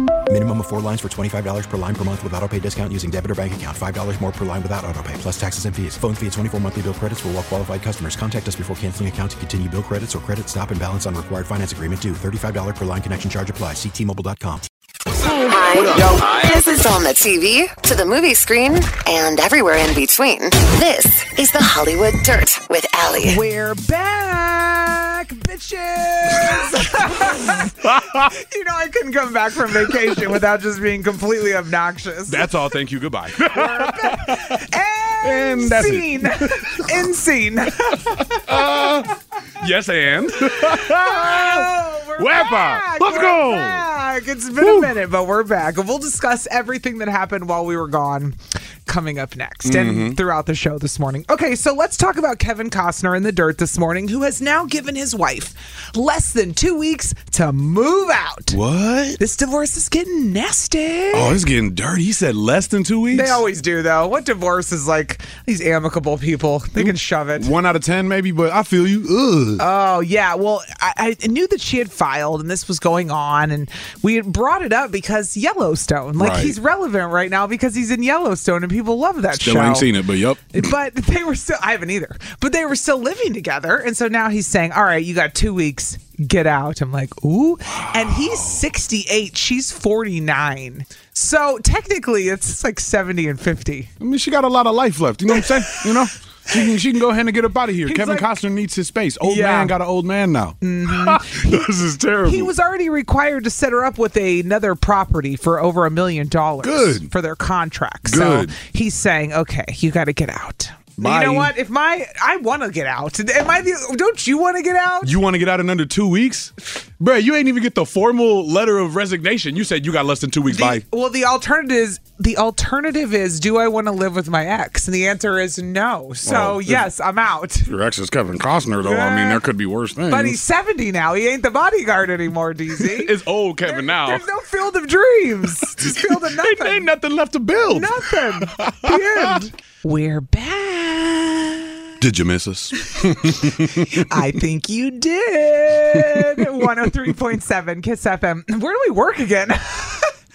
Minimum of four lines for $25 per line per month with auto pay discount using debit or bank account. $5 more per line without auto pay, plus taxes and fees. Phone fee at 24 monthly bill credits for all well qualified customers. Contact us before canceling account to continue bill credits or credit stop and balance on required finance agreement due. $35 per line connection charge apply. Ctmobile.com. Hi. Hi. This is on the TV, to the movie screen, and everywhere in between. This is the Hollywood Dirt with Allie. We're back, bitches. you know I couldn't come back from vacation without just being completely obnoxious. That's all. Thank you. Goodbye. and, and scene. End scene. Uh, yes, and. oh, we're Wepa. back. Let's We're go. back. It's been a minute, but we're back. We'll discuss everything that happened while we were gone coming up next and throughout the show this morning. Mm-hmm. Okay, so let's talk about Kevin Costner in the dirt this morning, who has now given his wife less than two weeks to move out. What? This divorce is getting nasty. Oh, it's getting dirty. He said less than two weeks. They always do, though. What divorce is like these amicable people? They can shove it. One out of ten, maybe, but I feel you. Ugh. Oh yeah, well I, I knew that she had filed and this was going on, and we had brought it up because Yellowstone, like Right. he's relevant right now because he's in Yellowstone and people love that Still show. ain't seen it, but yep. But they were still, I haven't either, but they were still living together. And so now he's saying, All right, you got two weeks, get out. I'm like, Ooh. And he's 68, she's 49. So technically, it's like 70 and I 50. mean, she got a lot of life left. You know what I'm saying? You know? She can, she can go ahead and get up out of here. Kevin like- Costner needs his space. Old Yeah. man got an old man now. this is terrible. Mm-hmm. He was already required to set her up with another property for over a million dollars Good. for their contract. Good. So he's saying, okay, you got to get out. You Bye. know what? If my I want to get out. Am I the, don't you want to get out? You want to get out in under two weeks? Bruh, you ain't even get the formal letter of resignation. You said you got less than two weeks. The- Bye. well, the alternative is the alternative is do I want to live with my ex? And the answer is no. So Well, if- yes, I'm out. Your ex is Kevin Costner, though. I mean, there could be worse things. But he's 70 now. He ain't the bodyguard anymore, DZ. it's old Kevin There- now. There's no field of dreams. It's just field of nothing. ain't, ain't nothing left to build. Nothing. the end. We're back. Did you miss us? I think you did. 103.7 Kiss FM. Where do we work again?